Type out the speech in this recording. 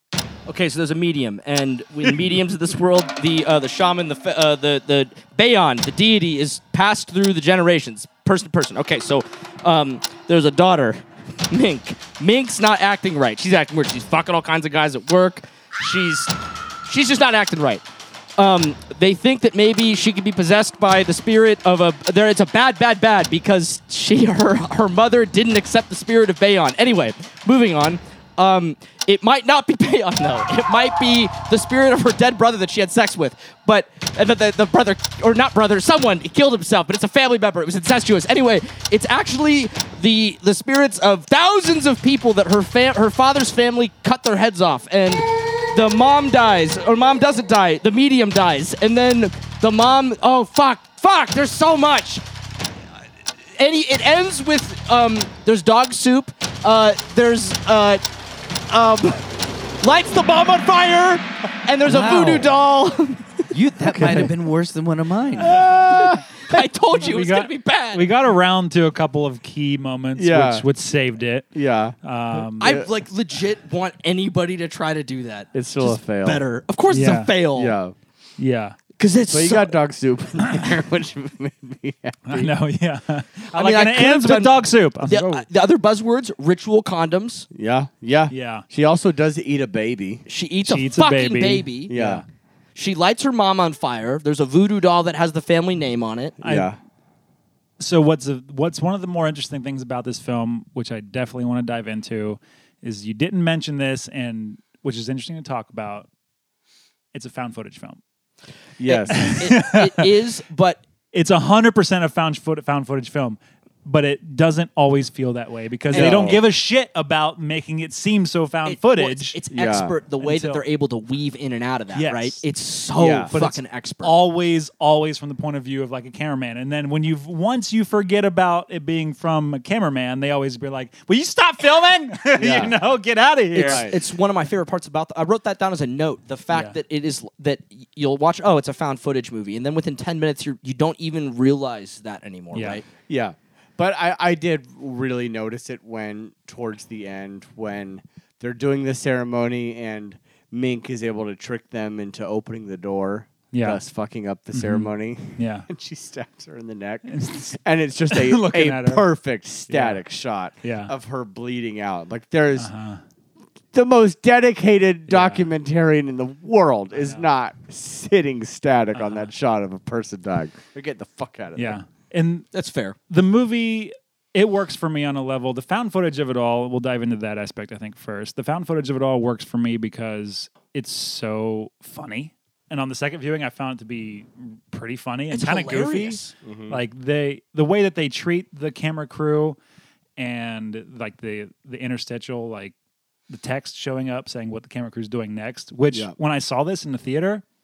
Okay, so there's a medium, and with mediums of this world, the uh, the shaman, the fe- uh, the the Bayon, the deity is passed through the generations, person to person. Okay, so um, there's a daughter, Mink. Mink's not acting right. She's acting weird. She's fucking all kinds of guys at work. She's she's just not acting right. Um, they think that maybe she could be possessed by the spirit of a. There, it's a bad, bad, bad because she her her mother didn't accept the spirit of Bayon. Anyway, moving on. Um, it might not be Bayon though. It might be the spirit of her dead brother that she had sex with, but uh, the, the, the brother or not brother, someone he killed himself. But it's a family member. It was incestuous. Anyway, it's actually the the spirits of thousands of people that her fam- her father's family cut their heads off and the mom dies or mom doesn't die the medium dies and then the mom oh fuck fuck there's so much any it ends with um there's dog soup uh there's uh um lights the mom on fire and there's Wow. a voodoo doll You that might have been worse than one of mine. i told you it We was got- gonna be bad We got around to a couple of key moments, Yeah. which which saved it. Yeah. Um, i like legit want anybody to try to do that it's still a fail. better of course it's Yeah. a fail Yeah. yeah, because it's But you so- got dog soup in there, which made me I happy. know. Yeah, I, mean, like, I and it could've ends done- with dog soup. I'm the, like, oh. the other buzzwords ritual condoms Yeah. Yeah. Yeah. She also does eat a baby. she eats She a eats a fucking baby. baby Yeah. She lights her mom on fire. There's a voodoo doll that has the family name on it. Yeah. I- So what's a, what's one of the more interesting things about this film, which I definitely want to dive into, is you didn't mention this, and which is interesting to talk about. It's a found footage film. yes. It, it is, but It's hundred percent a found foot, found footage film, but it doesn't always feel that way because No. they don't give a shit about making it seem so found it- well, footage. It's, it's Yeah. expert the way Until- that they're able to weave in and out of that, Yes. right? It's so Yeah. But it's fucking expert. always always from the point of view of like a cameraman and then when you've once you forget about it being from a cameraman they always be like will you stop filming Yeah. you know get out of here it's, Right. it's one of my favorite parts about. The, I wrote that down as a note. The fact Yeah. that it is that y- you'll watch. Oh, it's a found footage movie, and then within ten minutes, you you don't even realize that anymore, Yeah. right? Yeah. But I, I did really notice it when, towards the end, when they're doing the ceremony and Mink is able to trick them into opening the door, Yeah. Mm-hmm. thus fucking up the ceremony. yeah And she stabs her in the neck. and it's just a, Looking a at her. perfect static shot Yeah. Uh-huh. of her bleeding out. Like, there's the most dedicated documentarian in the world is not sitting static on that shot of a person dying. They're getting the fuck out of Uh-huh. yeah there. and That's fair. the movie it works for me on a level the found footage of it all we'll dive into that aspect i think first the found footage of it all works for me because it's so funny and on the second viewing i found it to be pretty funny and It's kind of goofy hilarious. like they the way that they treat the camera crew and like the the interstitial like the text showing up saying what the camera crew's doing next which Yeah. when i saw this in the theater